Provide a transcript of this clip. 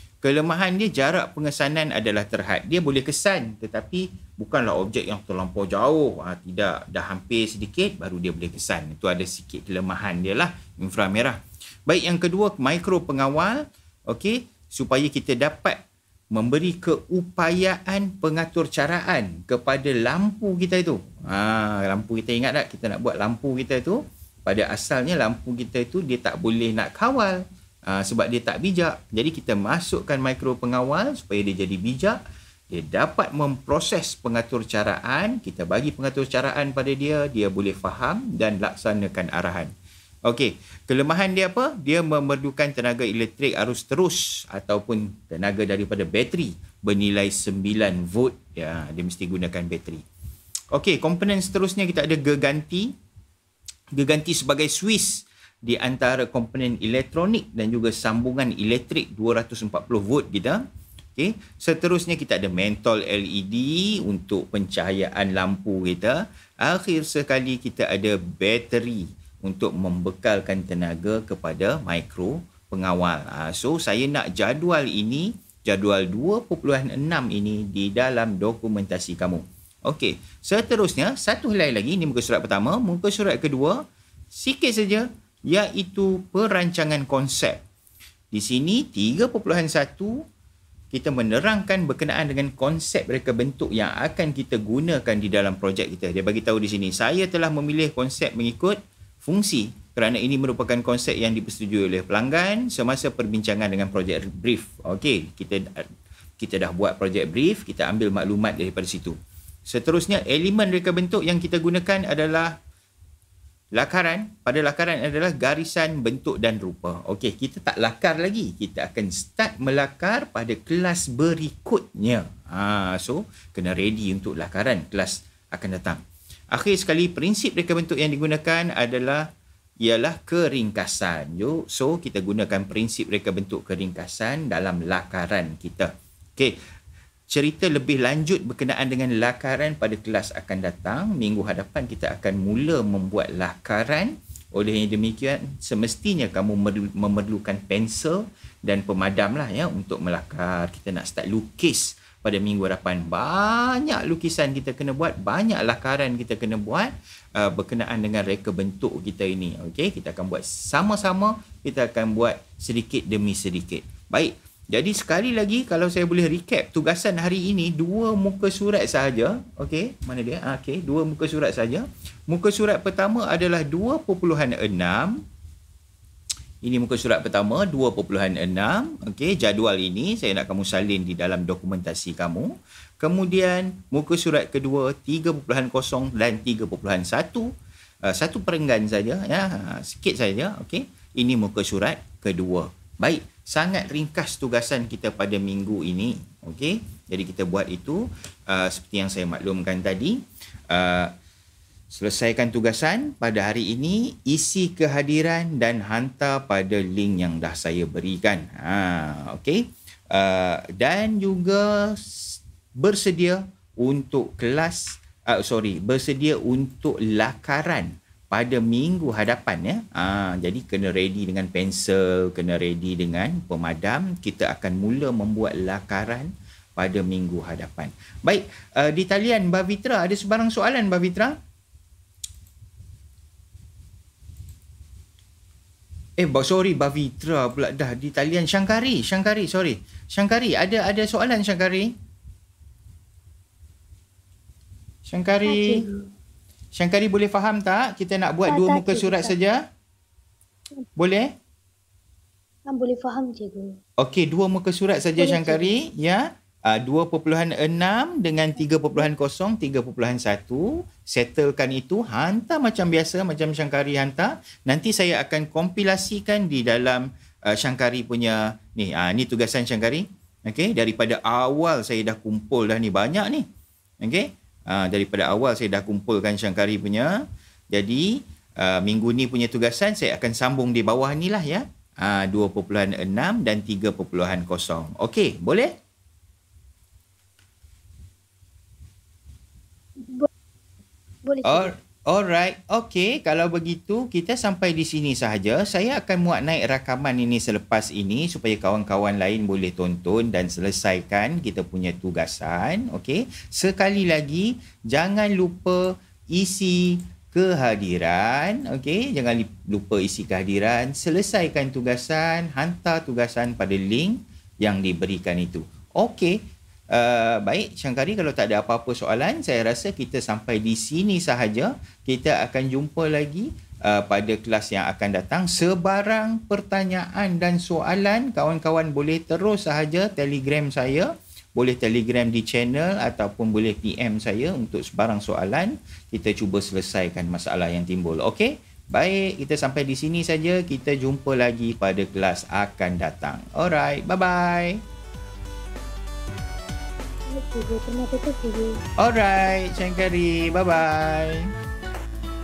Kelemahan dia jarak pengesanan adalah terhad. Dia boleh kesan tetapi bukanlah objek yang terlampau jauh. Ha, tidak, dah hampir sedikit baru dia boleh kesan. Itu ada sikit kelemahan dia lah inframerah. Baik yang kedua mikro pengawal. Okey, supaya kita dapat memberi keupayaan pengatur caraan kepada lampu kita itu. Ha, lampu kita ingat tak kita nak buat lampu kita itu pada asalnya lampu kita itu dia tak boleh nak kawal. Uh, sebab dia tak bijak. Jadi kita masukkan mikro pengawal supaya dia jadi bijak. Dia dapat memproses pengatur caraan. Kita bagi pengatur caraan pada dia. Dia boleh faham dan laksanakan arahan. Okey, kelemahan dia apa? Dia memerlukan tenaga elektrik arus terus ataupun tenaga daripada bateri bernilai 9 volt. Ya, dia mesti gunakan bateri. Okey, komponen seterusnya kita ada geganti. Geganti sebagai Swiss di antara komponen elektronik dan juga sambungan elektrik 240 volt kita. Okey, seterusnya kita ada mentol LED untuk pencahayaan lampu kita. Akhir sekali kita ada bateri untuk membekalkan tenaga kepada mikro pengawal. Ha, so saya nak jadual ini, jadual 2.6 ini di dalam dokumentasi kamu. Okey, seterusnya satu helai lagi ini muka surat pertama, muka surat kedua sikit saja iaitu perancangan konsep. Di sini 3.1 kita menerangkan berkenaan dengan konsep reka bentuk yang akan kita gunakan di dalam projek kita. Dia bagi tahu di sini, saya telah memilih konsep mengikut fungsi kerana ini merupakan konsep yang dipersetujui oleh pelanggan semasa perbincangan dengan projek brief. Okey, kita kita dah buat projek brief, kita ambil maklumat daripada situ. Seterusnya, elemen reka bentuk yang kita gunakan adalah Lakaran, pada lakaran adalah garisan bentuk dan rupa. Okey, kita tak lakar lagi. Kita akan start melakar pada kelas berikutnya. Ha, so, kena ready untuk lakaran kelas akan datang. Akhir sekali, prinsip reka bentuk yang digunakan adalah ialah keringkasan. So, kita gunakan prinsip reka bentuk keringkasan dalam lakaran kita. Okey, cerita lebih lanjut berkenaan dengan lakaran pada kelas akan datang. Minggu hadapan kita akan mula membuat lakaran. Oleh yang demikian, semestinya kamu memerlukan pensel dan pemadam lah ya untuk melakar. Kita nak start lukis pada minggu hadapan. Banyak lukisan kita kena buat, banyak lakaran kita kena buat uh, berkenaan dengan reka bentuk kita ini. Okey, kita akan buat sama-sama, kita akan buat sedikit demi sedikit. Baik, jadi sekali lagi kalau saya boleh recap tugasan hari ini dua muka surat sahaja. Okey, mana dia? Ah, okey, dua muka surat saja. Muka surat pertama adalah 2.6 Ini muka surat pertama 2.6. Okey, jadual ini saya nak kamu salin di dalam dokumentasi kamu. Kemudian muka surat kedua 3.0 dan 3.1. Uh, satu perenggan saja ya, sikit saja. Okey. Ini muka surat kedua. Baik, sangat ringkas tugasan kita pada minggu ini. Okey. Jadi kita buat itu uh, seperti yang saya maklumkan tadi. Uh, Selesaikan tugasan pada hari ini, isi kehadiran dan hantar pada link yang dah saya berikan. Ha, okay. Uh, dan juga bersedia untuk kelas, uh, sorry, bersedia untuk lakaran pada minggu hadapan ya. Ha, jadi kena ready dengan pensel, kena ready dengan pemadam. Kita akan mula membuat lakaran pada minggu hadapan. Baik, uh, di talian Mbak Fitra, ada sebarang soalan Mbak Fitra? Eh, sorry, Bavitra pula dah di talian. Shankari, Shankari, sorry. Shankari, ada ada soalan Shankari? Shankari. Shankari boleh faham tak? Kita nak buat tak, dua tak, muka surat tak. saja. Boleh? Ah, boleh faham, cikgu. Okey, dua muka surat saja Shankari, ya. Uh, 2.6 dengan 3.0, 3.1 settlekan itu hantar macam biasa macam Shankari hantar nanti saya akan kompilasikan di dalam uh, Shankari punya ni uh, ni tugasan Shankari okey daripada awal saya dah kumpul dah ni banyak ni okey uh, daripada awal saya dah kumpulkan Shankari punya. Jadi uh, minggu ni punya tugasan saya akan sambung di bawah ni lah ya. Uh, 2.6 dan 3.0 okey boleh? Boleh. All, alright. Okay. Kalau begitu, kita sampai di sini sahaja. Saya akan muat naik rakaman ini selepas ini supaya kawan-kawan lain boleh tonton dan selesaikan kita punya tugasan. Okay. Sekali lagi, jangan lupa isi kehadiran. Okay. Jangan lupa isi kehadiran. Selesaikan tugasan. Hantar tugasan pada link yang diberikan itu. Okay. Uh, baik, Syangkari kalau tak ada apa-apa soalan, saya rasa kita sampai di sini sahaja. Kita akan jumpa lagi uh, pada kelas yang akan datang. Sebarang pertanyaan dan soalan, kawan-kawan boleh terus sahaja telegram saya. Boleh telegram di channel ataupun boleh PM saya untuk sebarang soalan. Kita cuba selesaikan masalah yang timbul. Okey? Baik, kita sampai di sini saja. Kita jumpa lagi pada kelas akan datang. Alright, bye-bye. Terima kasih. Alright, Shankari. Bye-bye.